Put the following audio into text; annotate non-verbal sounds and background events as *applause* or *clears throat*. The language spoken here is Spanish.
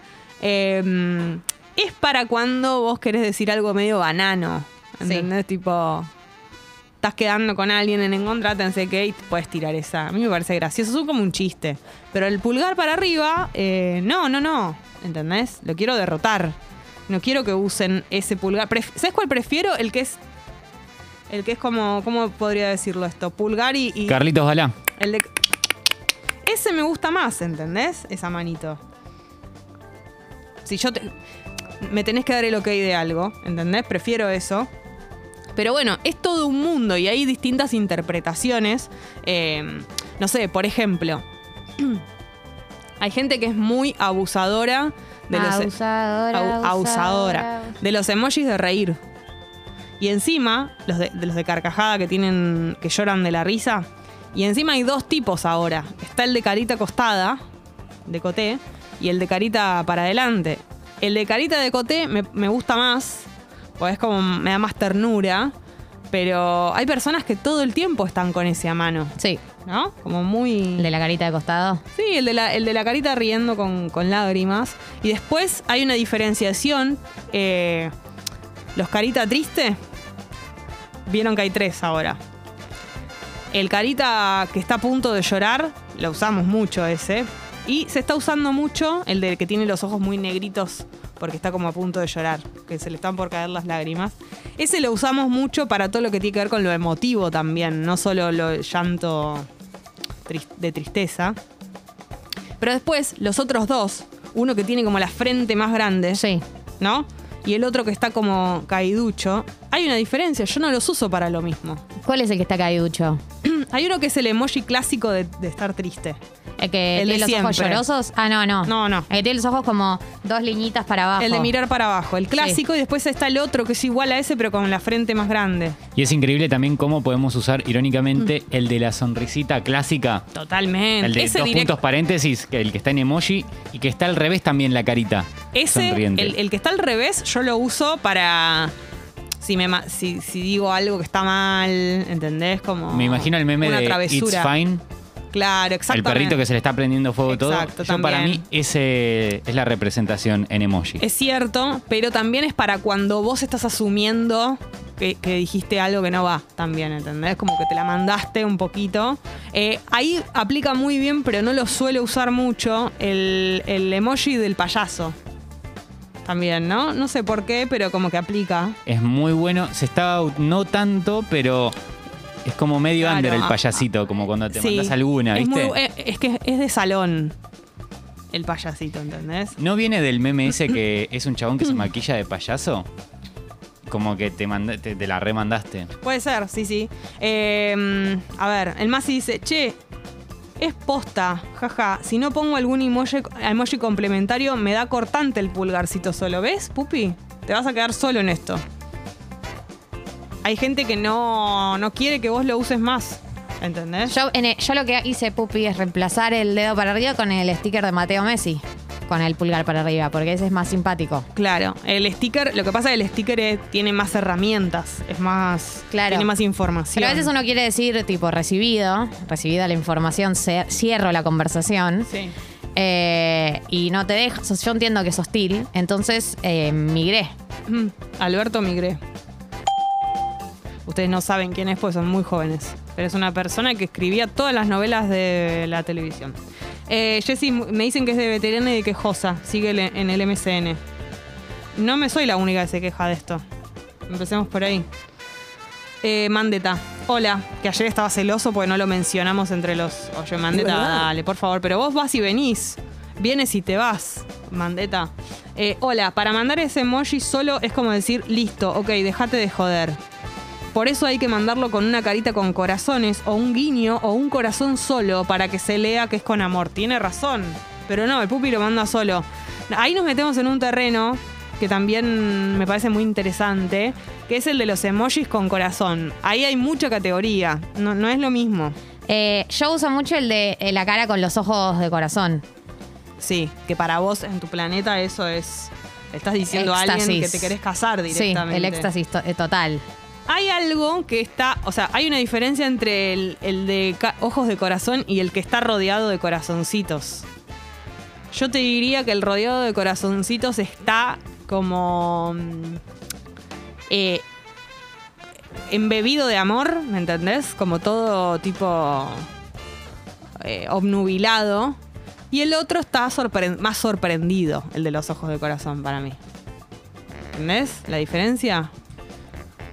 Eh, es para cuando vos querés decir algo medio banano. ¿Entendés? Tipo, estás quedando con alguien en encontrate, no sé qué, y te puedes tirar esa. A mí me parece gracioso, es como un chiste. Pero el pulgar para arriba, eh, no, no, no. ¿Entendés? Lo quiero derrotar. No quiero que usen ese pulgar. Pref- ¿Sabes cuál prefiero? El que es el que es como, ¿cómo podría decirlo esto? Pulgar y... y Carlitos Galá. el de- Ese me gusta más, ¿entendés? Esa manito. Si yo te- me tenés que dar el ok de algo, ¿entendés? Prefiero eso. Pero bueno, es todo un mundo y hay distintas interpretaciones. Eh, no sé, por ejemplo, *clears throat* hay gente que es muy abusadora de los... eh, e- Abusadora, Au- abusadora. De los emojis de reír. Y encima, los de, de los de carcajada que tienen. que lloran de la risa. Y encima hay dos tipos ahora. Está el de carita acostada, de coté, y el de carita para adelante. El de carita de coté me, me gusta más, pues es como me da más ternura. Pero hay personas que todo el tiempo están con ese a mano, Sí, ¿no? Como muy. el de la carita de costado. Sí, el de la, el de la carita riendo con, con lágrimas. Y después hay una diferenciación. eh, los carita triste. Vieron que hay tres ahora. El carita que está a punto de llorar, lo usamos mucho ese. Y se está usando mucho el de que tiene los ojos muy negritos porque está como a punto de llorar, que se le están por caer las lágrimas. Ese lo usamos mucho para todo lo que tiene que ver con lo emotivo también, no solo lo llanto tris- de tristeza. Pero después, los otros dos, uno que tiene como la frente más grande, Sí. ¿no? Y el otro que está como caiducho, hay una diferencia, yo no los uso para lo mismo. *clears throat* ¿Cuál es el que está caiducho? Hay uno que es el emoji clásico de, de estar triste. El que El de tiene los ojos siempre. llorosos. Ah, no, no. No, no. El que tiene los ojos como dos liñitas para abajo. El de mirar para abajo, el clásico, y después está el otro que es igual a ese, pero con la frente más grande. Y es increíble también cómo podemos usar irónicamente el de la sonrisita clásica. Totalmente. El de Mm. ese dos direct- puntos paréntesis, que- el que está en emoji y que está al revés también la carita. Ese, sonriente. el, el que está al revés, yo lo uso para. Si, me, ma- si, si digo algo que está mal, ¿entendés? Como. Me imagino el meme una de travesura. It's Fine, Claro, el exactamente. perrito que se le está prendiendo fuego Exacto, todo. Yo, para mí también. ese es la representación en emoji. Es cierto, pero también es para cuando vos estás asumiendo que, que dijiste algo que no va también, ¿entendés? Como que te la mandaste un poquito. Eh, ahí aplica muy bien, pero no lo suelo usar mucho, el, el emoji del payaso. También, ¿no? No sé por qué, pero como que aplica. Es muy bueno. Se está no tanto, pero es como medio Claro, under el ah, payasito, como cuando te Sí. mandas alguna, es ¿viste? muy- eh, es que es de salón el payasito, ¿entendés? ¿No viene del meme ese que es un chabón que se maquilla de payaso? Como que te, manda- te, te la remandaste. Puede ser, sí, sí. Eh, a ver, el Masi dice, che, es posta, jaja. Si no pongo algún emoji, emoji complementario, me da cortante el pulgarcito solo. ¿Ves, Pupi? Te vas a quedar solo en esto. Hay gente que no, no quiere que vos lo uses más. ¿Entendés? Yo, en el- yo lo que hice, Pupi, es reemplazar el dedo para arriba con el sticker de Mateo Messi. Con el pulgar para arriba, porque ese es más simpático. Claro, el sticker, lo que pasa es que el sticker es- tiene más herramientas, es más, Claro. tiene más información. Pero a veces uno quiere decir, tipo, recibido, recibida la información, ce- cierro la conversación. Sí. eh, y no te dejas. Yo entiendo que es hostil, entonces eh, migré. Mm, Alberto Migré. Ustedes no saben quién es, pues son muy jóvenes. Pero es una persona que escribía todas las novelas de la televisión. Eh, Jessy, me dicen que es de veterana y de quejosa. Sigue le- en el MCN. No me soy la única que se queja de esto. Empecemos por ahí. Eh, Mandeta. Hola, que ayer estaba celoso porque no lo mencionamos entre los. Oye, Mandeta, dale, por favor. Pero vos vas y venís. Vienes y te vas, Mandeta. Eh, hola, para mandar ese emoji solo es como decir, listo, ok, déjate de joder. Por eso hay que mandarlo con una carita con corazones, o un guiño, o un corazón solo, para que se lea que es con amor. Tiene razón. Pero no, el pupi lo manda solo. Ahí nos metemos en un terreno que también me parece muy interesante, que es el de los emojis con corazón. Ahí hay mucha categoría, no, no es lo mismo. Eh, yo uso mucho el de eh, la cara con los ojos de corazón. Sí, que para vos en tu planeta eso es... Estás diciendo a alguien que Éxtasis. te querés casar Sí, directamente. el éxtasis to- eh, total. Hay algo que está, o sea, hay una diferencia entre el, el de ca- ojos de corazón y el que está rodeado de corazoncitos. Yo te diría que el rodeado de corazoncitos está como mm, eh, embebido de amor, ¿me entendés? Como todo tipo eh, obnubilado. Y el otro está sorpre- más sorprendido, el de los ojos de corazón, para mí. ¿Entendés la diferencia?